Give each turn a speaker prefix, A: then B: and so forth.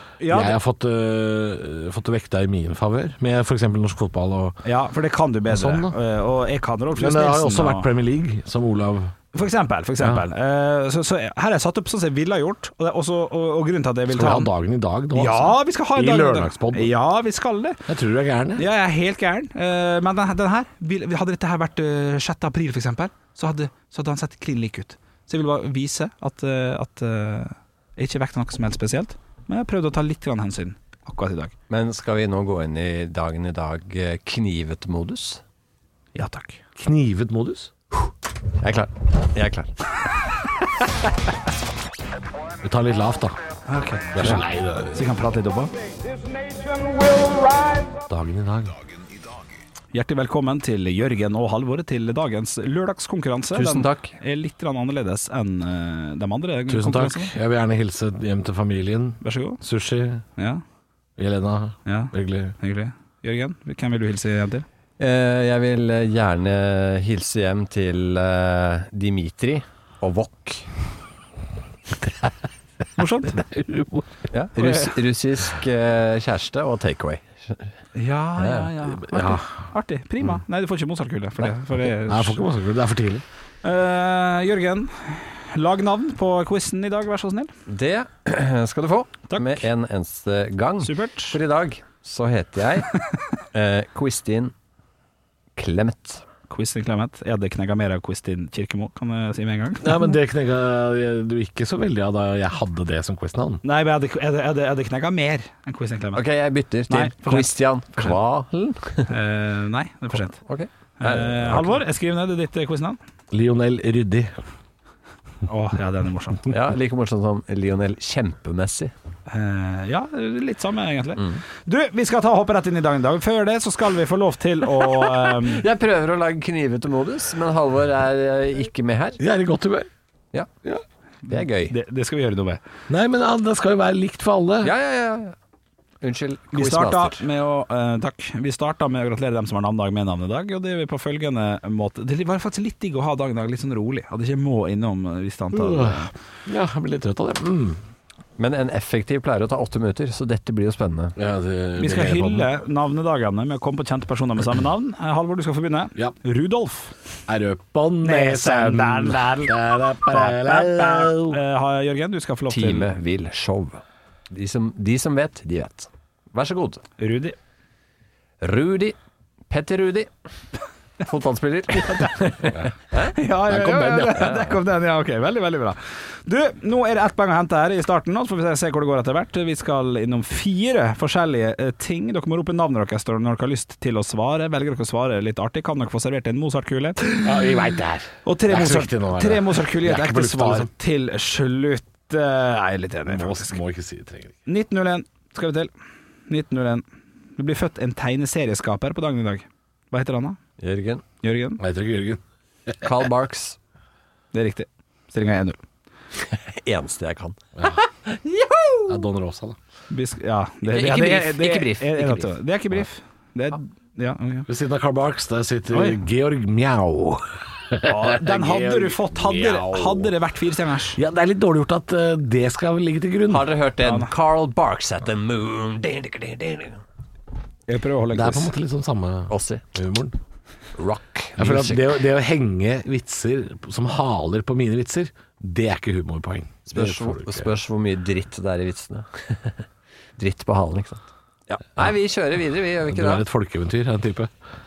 A: Ja,
B: jeg
A: det,
B: har fått, øh, fått vekta i min favør, med f.eks. norsk fotball. Og,
A: ja, for det kan du bedre.
B: Sånn, da.
A: Eh, og jeg kan Rolf
B: men det har jo også
A: og-
B: vært Premier League, som Olav
A: For eksempel. For eksempel. Eh, så, så her har jeg satt opp sånn som jeg ville ha gjort, og, det, er også, og, og grunnen til at jeg vil
B: Skal vi
A: ta
B: ha
A: den
B: dagen i dag nå?
A: Ja, vi skal ha en
B: I
A: dag dag.
B: lørdagspodden.
A: Ja, vi skal det.
B: altså? Jeg tror du er gæren. jeg.
A: Ja, jeg er helt gæren. Eh, men den, den her vil- Hadde dette her vært eh, 6. april, for eksempel, så hadde, så hadde han sett klin lik ut. Så jeg vil bare vise at, eh, at eh, jeg ikke vekter noe som helst spesielt, men jeg prøvde å ta litt grann hensyn akkurat i dag.
C: Men skal vi nå gå inn i dagen i dag eh, knivet modus?
A: Ja takk.
B: Knivet modus.
C: Jeg er klar. Jeg er klar.
B: Vi tar litt lavt, da.
A: Ok,
B: Jeg er så lei det.
A: Så vi kan prate litt oppå.
B: Dagen i dag.
A: Hjertelig velkommen til Jørgen og Halvor til dagens lørdagskonkurranse.
C: Tusen takk.
A: Den er litt grann annerledes enn eh, de andre
B: Tusen takk.
A: konkurransene.
B: Jeg vil gjerne hilse hjem til familien.
A: Vær så god.
B: Sushi.
A: Ja,
B: Jelena.
A: ja,
B: Hyggelig.
A: hyggelig. Jørgen, hvem vil du hilse hjem til?
C: Eh, Jeg vil eh, gjerne hilse hjem til eh, Dimitri og Wok.
A: Morsomt?
C: Ja, russ, russisk eh, kjæreste og takeaway.
A: Ja, ja, ja.
B: Ja.
A: Artig. Artig. Prima. Nei, du får ikke Mozart-kule for det. For det
B: Nei, jeg får ikke masse gull. Det er for tidlig.
A: Eh, Jørgen, lag navn på quizen i dag, vær så snill.
C: Det skal du få
A: Takk.
C: med en eneste gang.
A: Supert.
C: For i dag så heter jeg eh, Kristin Clemet.
A: Quiz til Clemet. Er det knegga mer av quiz til Kirkemo, kan jeg si med en gang?
B: Nei, men det knekka du ikke så veldig av da jeg hadde det som quiznavn.
A: Nei, men er det, er det, er det, er det knegga mer enn quiz til Clemet?
C: Ok, jeg bytter
A: Nei,
C: til
A: for sent.
C: Christian Kvalen.
A: Eh, nei, det er for sent.
C: Ok.
A: Eh, Halvor, jeg skriver ned ditt eh, quiznavn.
B: Lionel Ryddig.
A: Å, ja, den er morsom.
C: Ja, Like morsomt som Lionel Kjempemessig.
A: Eh, ja, litt samme, egentlig.
C: Mm.
A: Du, vi skal ta og hoppe rett inn i dagen i dag. Før det så skal vi få lov til å eh,
C: Jeg prøver å lage knivete modus, men Halvor er eh, ikke med her.
B: Jeg er i godt humør.
C: Ja, Det er gøy.
A: det, det skal vi gjøre noe med.
B: Nei, men ja, det skal jo være likt for alle.
C: Ja, ja, ja. Unnskyld.
A: Vi starta
C: Quizmaster.
A: med å eh, Takk. Vi starta med å gratulere dem som har navnedag med navnedag, og det gjør vi på følgende måte. Det var faktisk litt digg å ha dagen i dag litt sånn rolig, at jeg ikke må innom eh, visst antall.
B: Øh, Ja, jeg blir litt trøtt av det. Mm.
C: Men en effektiv pleier å ta åtte minutter, så dette blir jo spennende.
B: Ja, det-
A: Vi skal
B: det er på den.
A: hylle navnedagene med å komme på kjente personer med samme navn. Eh, Halvor, du skal få begynne.
B: Ja.
A: Rudolf.
B: Er du på nesen?
A: Der, der.
B: Da, da, ba, da, da.
A: Eh, ha- Jørgen, du skal få lov til
C: Time vil show. De som, de som vet, de vet. Vær så god.
A: Rudi.
C: Rudi. Petter Rudi. Fotballspiller.
A: Ja, ja,
B: Der kom
A: ja,
B: den,
A: ja,
B: ja.
A: ja. Der kom den, ja. Ok, veldig, veldig bra. Du, nå er det ett poeng å hente her i starten, nå, så får vi se hvor det går etter hvert. Vi skal innom fire forskjellige eh, ting. Dere må rope navnet deres når dere har lyst til å svare. Velger dere å svare litt artig, kan dere få servert en Mozart-kule.
B: Ja, vi veit det her.
A: Og tre
B: Det er så
A: Mozart-
B: viktig nå,
A: tre
B: det.
A: Mozart-kuler i
B: Det
A: et
B: er ikke på
A: ekte
B: lufta,
A: svar
B: liksom.
A: til slutt. Eh, Jeg er litt enig,
B: Må,
A: faktisk.
B: må ikke si det. Trenger ikke.
A: 1901 skal vi til. 1901. Det blir født en tegneserieskaper på dagen i dag. Hva heter han da?
C: Jørgen.
A: Jørgen?
B: Jeg tror ikke Jørgen.
C: Carl Barks.
A: Det er riktig. Stillinga er 1-0.
C: Eneste jeg kan.
B: Det er Don Rosa, da.
A: Vi sk- Ja, det,
C: Ikke- ikke
A: det-
C: brief,
A: det-
C: ikke
A: det-
C: brief,
A: er- er
C: ikke
A: det- Det er ikke brief. Det er ja, ok.
B: Ved siden av Carl Barks der sitter
A: Oi.
B: Georg Mjau.
A: Den hadde du
B: Georg
A: fått hadde, det-
B: Mjau.
A: hadde det vært fire stjerners.
B: Ja, det er litt dårlig gjort at eh, det skal ligge til grunn.
C: Har dere hørt den? Carl Barks at the moon. Ossi.
A: Jeg prøver å holde en
B: Det er på en
A: quiz.
B: måte liksom samme humoren.
C: Rock.
B: Jeg føler at
C: music.
B: det, å- det å henge vitser som haler på mine vitser, det er ikke humorpoeng. Det
C: Spørs,
B: får du ikke.
C: spørs hvor mye dritt det er i vitsene. dritt på halen, ikke sant. Ja. Nei, vi kjører videre, vi gjør vi
B: Du
C: ikke
B: er
C: det?
B: et folkeeventyr av en type.